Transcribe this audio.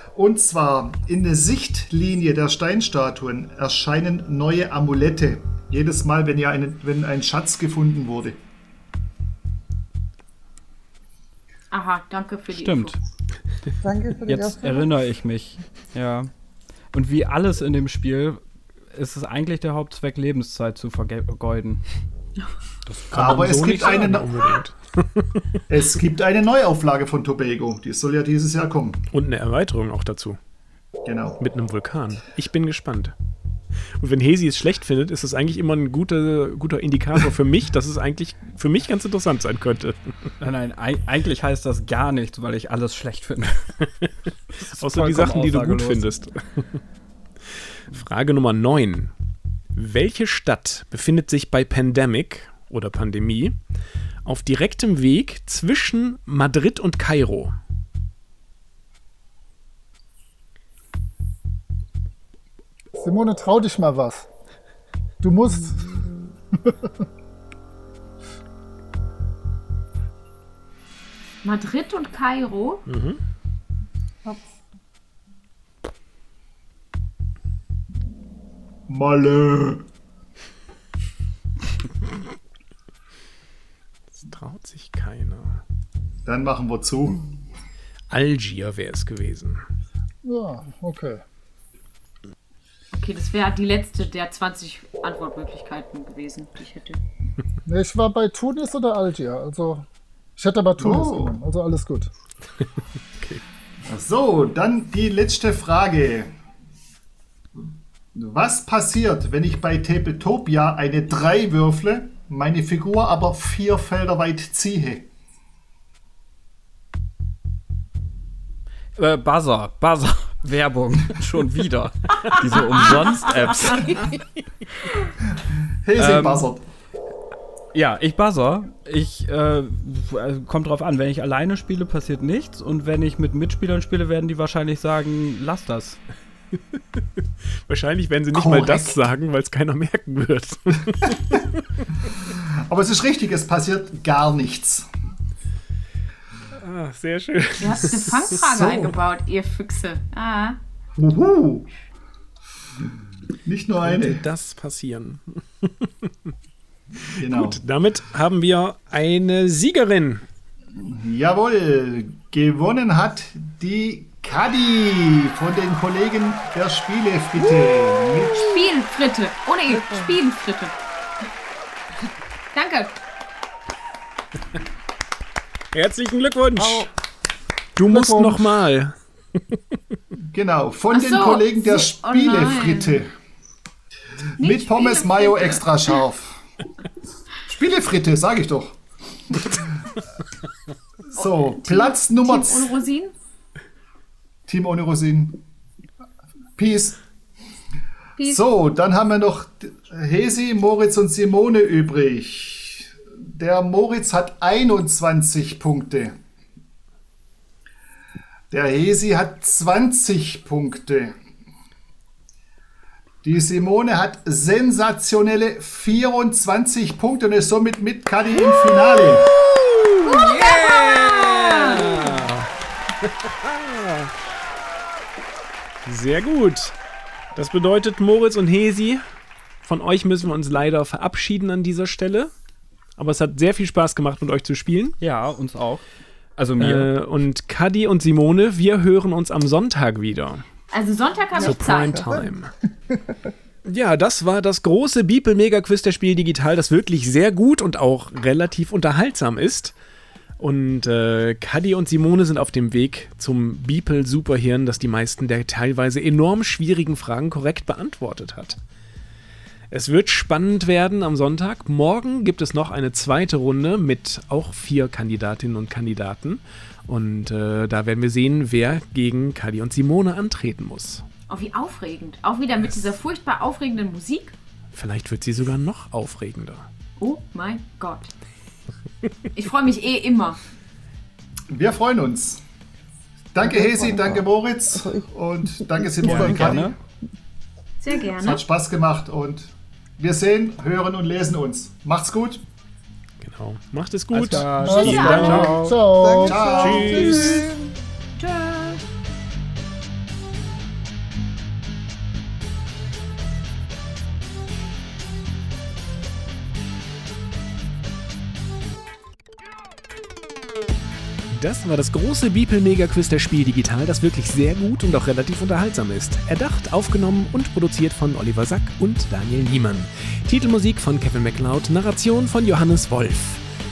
Und zwar in der Sichtlinie der Steinstatuen erscheinen neue Amulette. Jedes Mal, wenn, ihr einen, wenn ein Schatz gefunden wurde. Aha, danke für die Stimmt. Info. Danke für die Jetzt erste. erinnere ich mich. Ja. Und wie alles in dem Spiel ist es eigentlich der Hauptzweck, Lebenszeit zu vergeuden. Aber es so gibt, nicht sagen, eine, unbedingt. es gibt eine Neuauflage von Tobago. Die soll ja dieses Jahr kommen. Und eine Erweiterung auch dazu. Genau. mit einem Vulkan. Ich bin gespannt. Und wenn Hesi es schlecht findet, ist es eigentlich immer ein guter, guter Indikator für mich, dass es eigentlich für mich ganz interessant sein könnte. Nein, nein, ei- eigentlich heißt das gar nichts, weil ich alles schlecht finde. Außer die vollkommen Sachen, die du gut aussagelos. findest. Frage Nummer 9. Welche Stadt befindet sich bei Pandemic oder Pandemie auf direktem Weg zwischen Madrid und Kairo? Simone, trau dich mal was. Du musst. Madrid und Kairo. Malle. Es traut sich keiner. Dann machen wir zu. Algier wäre es gewesen. Ja, okay. Okay, das wäre die letzte der 20 Antwortmöglichkeiten gewesen, die ich hätte. Nee, Ich war bei Tunis oder Algier. Also, ich hätte aber Tunis Oh. genommen. Also alles gut. So, dann die letzte Frage. Was passiert, wenn ich bei Tepetopia eine 3 würfle, meine Figur aber vier Felder weit ziehe? äh, Buzzer, Buzzer, Werbung, schon wieder. Diese Umsonst-Apps. Hesi Ähm, buzzert. Ja, ich buzzer. Ich, äh, w- kommt drauf an, wenn ich alleine spiele, passiert nichts. Und wenn ich mit Mitspielern spiele, werden die wahrscheinlich sagen, lass das. Wahrscheinlich werden sie nicht mal Korrekt. das sagen, weil es keiner merken wird. Aber es ist richtig, es passiert gar nichts. Ach, sehr schön. Du hast eine Fangfrage So. eingebaut, ihr Füchse. Ah. Uhu. Nicht nur Könnte eine. das passieren? Genau. Damit haben wir eine Siegerin. Genau. Jawohl, gewonnen hat die Kadi von den Kollegen der Spielefritte. Mit Spielfritte. Ohne E. Spielfritte. Danke. Herzlichen Glückwunsch. Du musst Glückwunsch. nochmal. Genau, von Ach den so, Kollegen der sie- oh Spielefritte. Mit Nicht Pommes Spielefritte. Mayo extra scharf. Spielefritte, sag ich doch. So, Platz Nummer Team 2. ohne Rosinen. Team ohne Rosinen. Peace. Peace. So, dann haben wir noch Hesi, Moritz und Simone übrig. Der Moritz hat 21 Punkte. Der Hesi hat 20 Punkte. Die Simone hat sensationelle 24 Punkte und ist somit mit Kadi im Finale. Sehr gut. Das bedeutet, Moritz und Hesi, von euch müssen wir uns leider verabschieden an dieser Stelle. Aber es hat sehr viel Spaß gemacht, mit euch zu spielen. Ja, uns auch. Also mir. Äh, und Kadi und Simone, wir hören uns am Sonntag wieder. Also Sonntag habe Zur ich Zeit. Primetime. Ja, das war das große Beeple Mega Quiz der Spiel Digital, das wirklich sehr gut und auch relativ unterhaltsam ist. Und äh, Kaddi und Simone sind auf dem Weg zum Beeple Superhirn, das die meisten der teilweise enorm schwierigen Fragen korrekt beantwortet hat. Es wird spannend werden am Sonntag. Morgen gibt es noch eine zweite Runde mit auch vier Kandidatinnen und Kandidaten. Und äh, da werden wir sehen, wer gegen Kaddi und Simone antreten muss. Oh, wie aufregend. Auch wieder mit dieser furchtbar aufregenden Musik. Vielleicht wird sie sogar noch aufregender. Oh mein Gott. Ich freue mich eh immer. Wir freuen uns. Danke Hesi, danke Moritz und danke Simone und Kadi. gerne. Sehr Es gerne. hat Spaß gemacht und wir sehen, hören und lesen uns. Macht's gut. Genau. Macht es gut. Da Also, Ja. Ciao. Ciao. Danke, Ciao. Tschüss. Tschüss. Das war das große Beeple Mega Quiz der Spiel Digital, das wirklich sehr gut und auch relativ unterhaltsam ist. Erdacht, aufgenommen und produziert von Oliver Sack und Daniel Niemann. Titelmusik von Kevin MacLeod, Narration von Johannes Wolf.